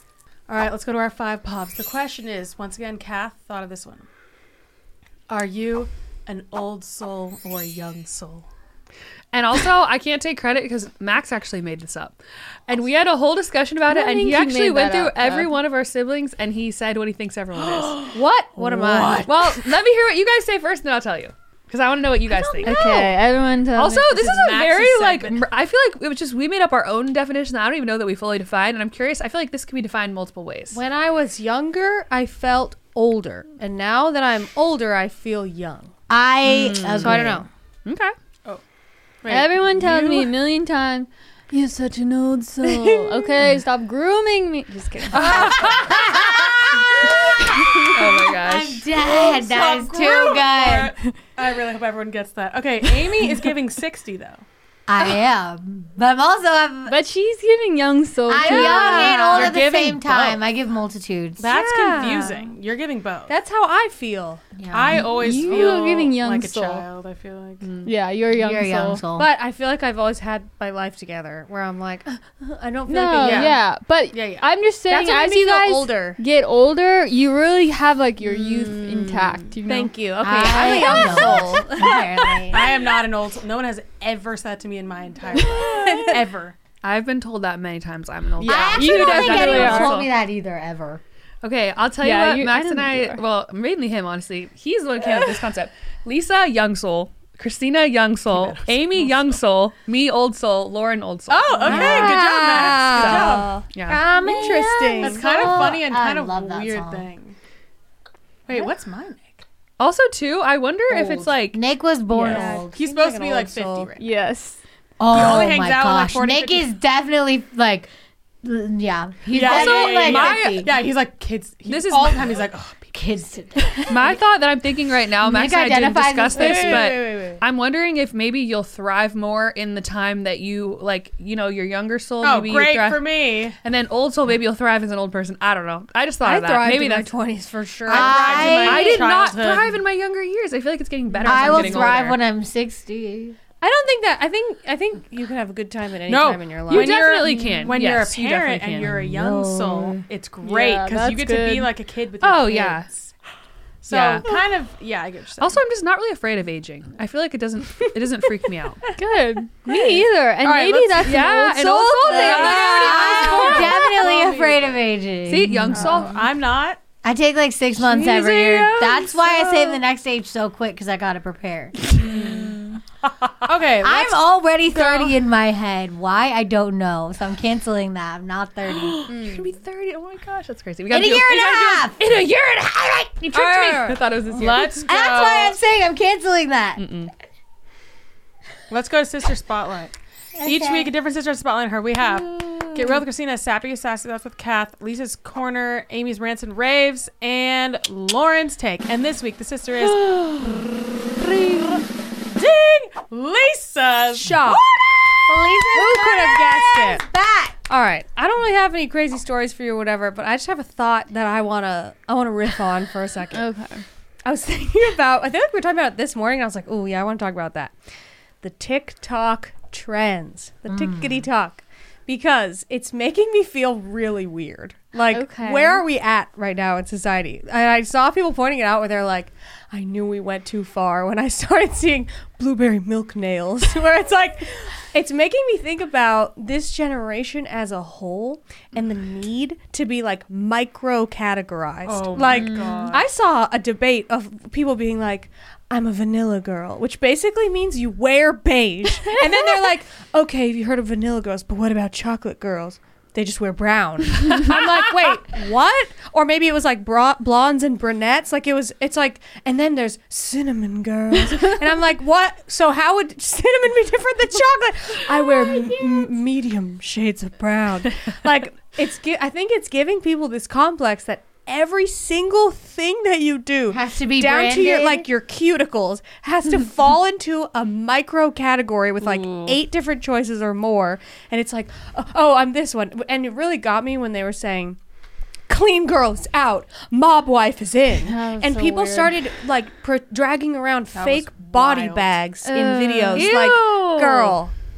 All right, let's go to our five pops. The question is, once again, Kath thought of this one. Are you an old soul or a young soul? And also, I can't take credit because Max actually made this up. And we had a whole discussion about it. don't And think he he actually made went that through up, though. every one of our siblings and he said what he thinks everyone is. What? What am I? Well, let me hear what you guys say first and then I'll tell you. Because I want to know what you guys think. Okay, everyone tell Also, me. this, is, a Max's very like segment. m- I feel like it was just we made up our own definition that I don't even know that we fully defined, and I'm curious. I feel like this can be defined multiple ways. When I was younger, I felt older, and now that I'm older, I feel young. I So I don't know. Okay. everyone tells me a million times, "You're such an old soul." okay, stop grooming me. Just kidding. Oh my Ah, I'm gosh. dead. That is too good. I really hope everyone gets that. Okay, Amy is giving 60 though. I am, but I'm also I'm, but she's giving young soul. I'm too. young and old one You're at the giving same time. both. I give multitudes. That's Yeah. confusing. You're giving both. That's how I feel. Yeah. I always You feel are giving young like a soul. Mm. child. I feel like Yeah, you're a young You're a young soul. soul. But I feel like I've always had my life together where I'm like, I don't feel No, like a yeah. young. but Yeah, yeah. I'm just saying, That's what made as me you feel guys older. get older, you really have like your youth intact. You know? Thank you. Okay. I I'm a am young soul. old, apparently. I am not an old. soul. No one has ever said that to me in my entire life. ever. I've been told that many times. I'm an old. Yeah. Yeah. I actually You don't think definitely anyone are. told me that either ever. Okay, I'll tell Yeah, you what. you- I Max don't and think you I. are. Well, mainly him. Honestly, he's the one who came up with this concept. Lisa, young soul. Christina, young soul. Amy, young soul. Me, old soul. Lauren, old soul. Oh, okay. Good job, Max. Good job. yeah. I'm interesting. That's kind of funny and I kind love that of weird song. thing. Wait, what's my nick? Also, too, I wonder if Old. it's like Nick was born Yes. old. He's Seems supposed to like an be old like 50 soul. right now. Yes. Oh only hangs my out with, like, gosh, 40, Nick 50. is definitely like, l- yeah, he's Yeah, definitely yeah, yeah, like yeah. 50. yeah, he's like kids. He, This is all my- the time. He's like, oh, kids today. my thought that I'm thinking right now. Max Nick and I didn't identifies discuss as Wait, this, wait, but wait, wait, wait, wait. I'm wondering if maybe you'll thrive more in the time that you like. You know, your younger soul. oh, maybe you great thrive- for me. And then old soul, maybe you'll thrive as an old person. I don't know. I just thought I of that. thrived Maybe in that's my 20s for sure. I thrived in my I did childhood. not thrive in my younger years. I feel like it's getting better. I as I'm will getting thrive older. when I'm 60. I don't think that. I think I think you can have a good time at any No, time in your life. you When you're- definitely can. When Yes, you you're a parent and definitely can. you're a young soul, it's great Yeah, because you that's get to be good. like a kid with your Oh, kids. yeah. So Yeah. kind of yeah, I get what you're saying. Also, I'm just not really afraid of aging. I feel like it doesn't it doesn't freak me out. Good. me either. And All right, maybe let's- that's yeah, an an old old soul soul thing. thing. Ah! I'm definitely afraid of aging. See, young soul. I'm not. I take like six months She's every a year. young That's why I save the next age so quick because I got to prepare. Okay, I'm already 30 in my head. Why? I don't know. So I'm canceling that. I'm not 30. You're gonna be 30. Oh my gosh, that's crazy. We in got a year and a half. In a year and a half. You tricked me. I thought it was this year. let's go. And that's why I'm saying I'm canceling that. Let's go to Sister Spotlight. Each week, a different Sister Spotlight. Her we have Get Real with Christina, Sappy Sassy. That's with Kath, Lisa's Corner, Amy's Rants and Raves, and Lauren's Take. And this week, the sister is Ding Lisa's Shop. Who could have guessed it? Back. All right. I don't really have any crazy stories for you or whatever, but I just have a thought that I wanna I wanna riff on for a second. Okay. I was thinking about I think we were talking about it this morning and I was like, oh yeah, I want to talk about that. The TikTok trends. The tickety talk. Because it's making me feel really weird. Like Okay. where are we at right now in society? And I saw people pointing it out where they're like, I knew we went too far when I started seeing blueberry milk nails where it's like it's making me think about this generation as a whole and the need to be like micro categorized. Oh my like God. I saw a debate of people being like, I'm a vanilla girl, which basically means you wear beige. and then they're like, okay, have you heard of vanilla girls? But what about chocolate girls? They just wear brown. I'm like, wait, what? Or maybe it was like bra- blondes and brunettes. Like it was, it's like, and then there's cinnamon girls. and I'm like, what? So how would cinnamon be different than chocolate? I wear m- m- medium shades of brown. Like it's, gi- I think it's giving people this complex that every single thing that you do Has to be down to your branded. like your cuticles has to fall into a micro category with like eight different choices or more and it's like oh, oh i'm this one and it really got me when they were saying clean girls out mob wife is in That was and so people weird. started like pr- dragging around fake body wild. bags in Ugh. videos like girl